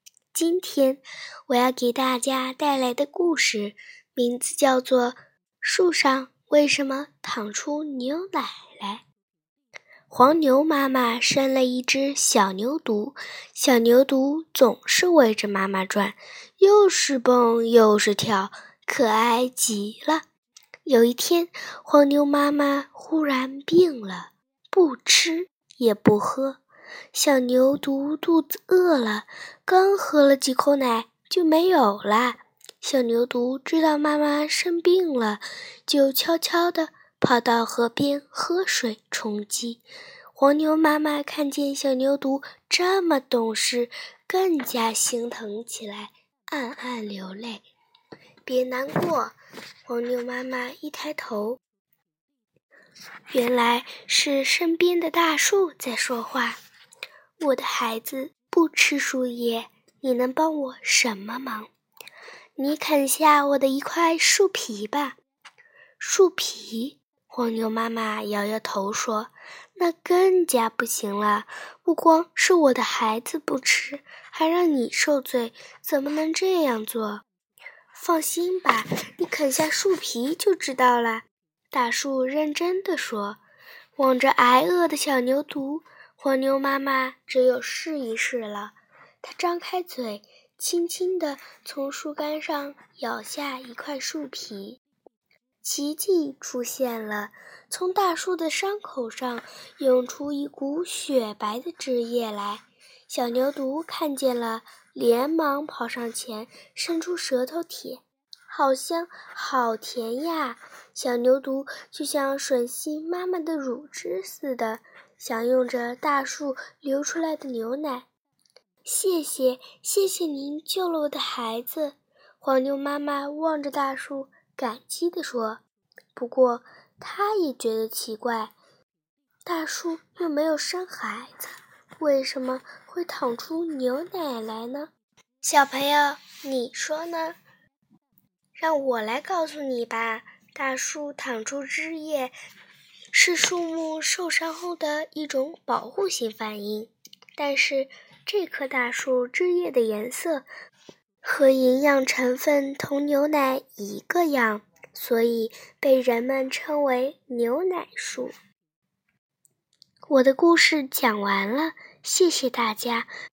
今天我要给大家带来的故事名字叫做《树上为什么淌出牛奶来》。黄牛妈妈生了一只小牛犊，小牛犊总是围着妈妈转，又是蹦又是跳，可爱极了。有一天，黄牛妈妈忽然病了，不吃也不喝。小牛犊肚子饿了，刚喝了几口奶就没有了。小牛犊知道妈妈生病了，就悄悄地跑到河边喝水充饥。黄牛妈妈看见小牛犊这么懂事，更加心疼起来，暗暗流泪。别难过，黄牛妈妈一抬头，原来是身边的大树在说话。我的孩子不吃树叶，你能帮我什么忙？你啃下我的一块树皮吧。树皮？黄牛妈妈摇摇头说：“那更加不行了。不光是我的孩子不吃，还让你受罪，怎么能这样做？”放心吧，你啃下树皮就知道了。”大树认真地说。望着挨饿的小牛犊，黄牛妈妈只有试一试了。它张开嘴，轻轻地从树干上咬下一块树皮。奇迹出现了，从大树的伤口上涌出一股雪白的汁液来。小牛犊看见了。连忙跑上前，伸出舌头舔，好香，好甜呀！小牛犊就像吮吸妈妈的乳汁似的，享用着大树流出来的牛奶。谢谢，谢谢您救了我的孩子。黄牛妈妈望着大树，感激地说。不过，她也觉得奇怪，大树又没有生孩子。为什么会淌出牛奶来呢？小朋友，你说呢？让我来告诉你吧。大树淌出汁液，是树木受伤后的一种保护性反应。但是这棵大树汁液的颜色和营养成分同牛奶一个样，所以被人们称为牛奶树。我的故事讲完了。谢谢大家，